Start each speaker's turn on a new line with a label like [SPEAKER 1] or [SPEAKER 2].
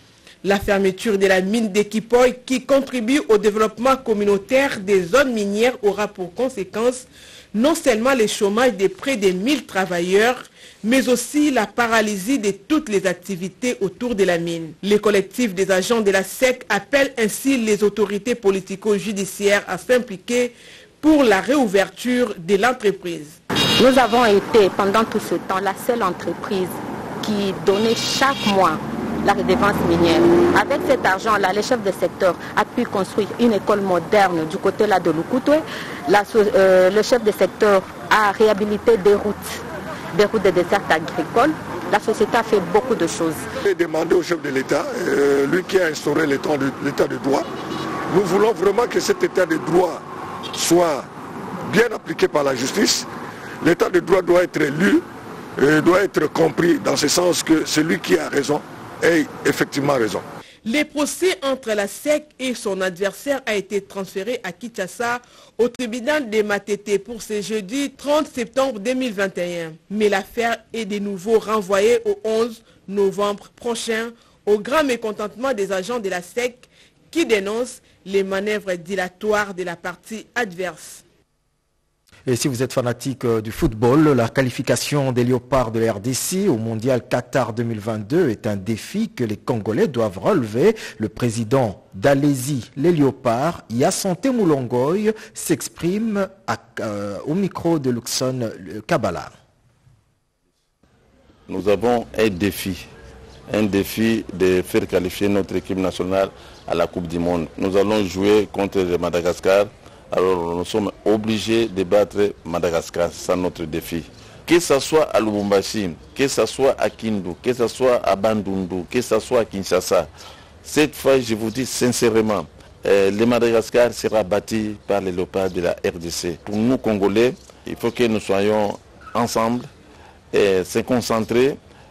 [SPEAKER 1] La fermeture de la mine d'Ekipoy qui contribue au développement communautaire des zones minières aura pour conséquence non seulement le chômage de près de 1000 travailleurs, mais aussi la paralysie de toutes les activités autour de la mine. Le collectif des agents de la SEC appelle ainsi les autorités politico-judiciaires à s'impliquer pour la réouverture de l'entreprise.
[SPEAKER 2] Nous avons été pendant tout ce temps la seule entreprise qui donnait chaque mois la redevance minière. Avec cet argent-là, le chef de secteur a pu construire une école moderne du côté là de Lukutwe. Euh, le chef de secteur a réhabilité des routes, des routes de désert agricoles. La société a fait beaucoup de choses.
[SPEAKER 3] J'ai demandé au chef de l'État, euh, lui qui a instauré l'état de, droit, nous voulons vraiment que cet état de droit soit bien appliqué par la justice. L'état de droit doit être lu, et doit être compris dans ce sens que celui qui a raison ait effectivement raison.
[SPEAKER 1] Le procès entre la SEC et son adversaire a été transféré à Kinshasa au tribunal de Matete pour ce jeudi 30 septembre 2021. Mais l'affaire est de nouveau renvoyée au 11 novembre prochain au grand mécontentement des agents de la SEC qui dénoncent les manœuvres dilatoires de la partie adverse.
[SPEAKER 4] Et si vous êtes fanatique euh, du football, la qualification des Léopards de la RDC au Mondial Qatar 2022 est un défi que les Congolais doivent relever. Le président d'Alésie, les Léopards, Yassante Moulongoy, s'exprime euh, au micro de Luxon Kabbalah.
[SPEAKER 5] Nous avons un défi, un défi de faire qualifier notre équipe nationale à la Coupe du Monde. Nous allons jouer contre Madagascar alors nous sommes obligés de battre Madagascar, c'est notre défi. Que ce soit à Lubumbashi, que ce soit à Kindu, que ce soit à Bandundu, que ce soit à Kinshasa, cette fois, je vous dis sincèrement, euh, le Madagascar sera bâti par les léopards de la RDC. Pour nous, Congolais, il faut que nous soyons ensemble, et se concentrer,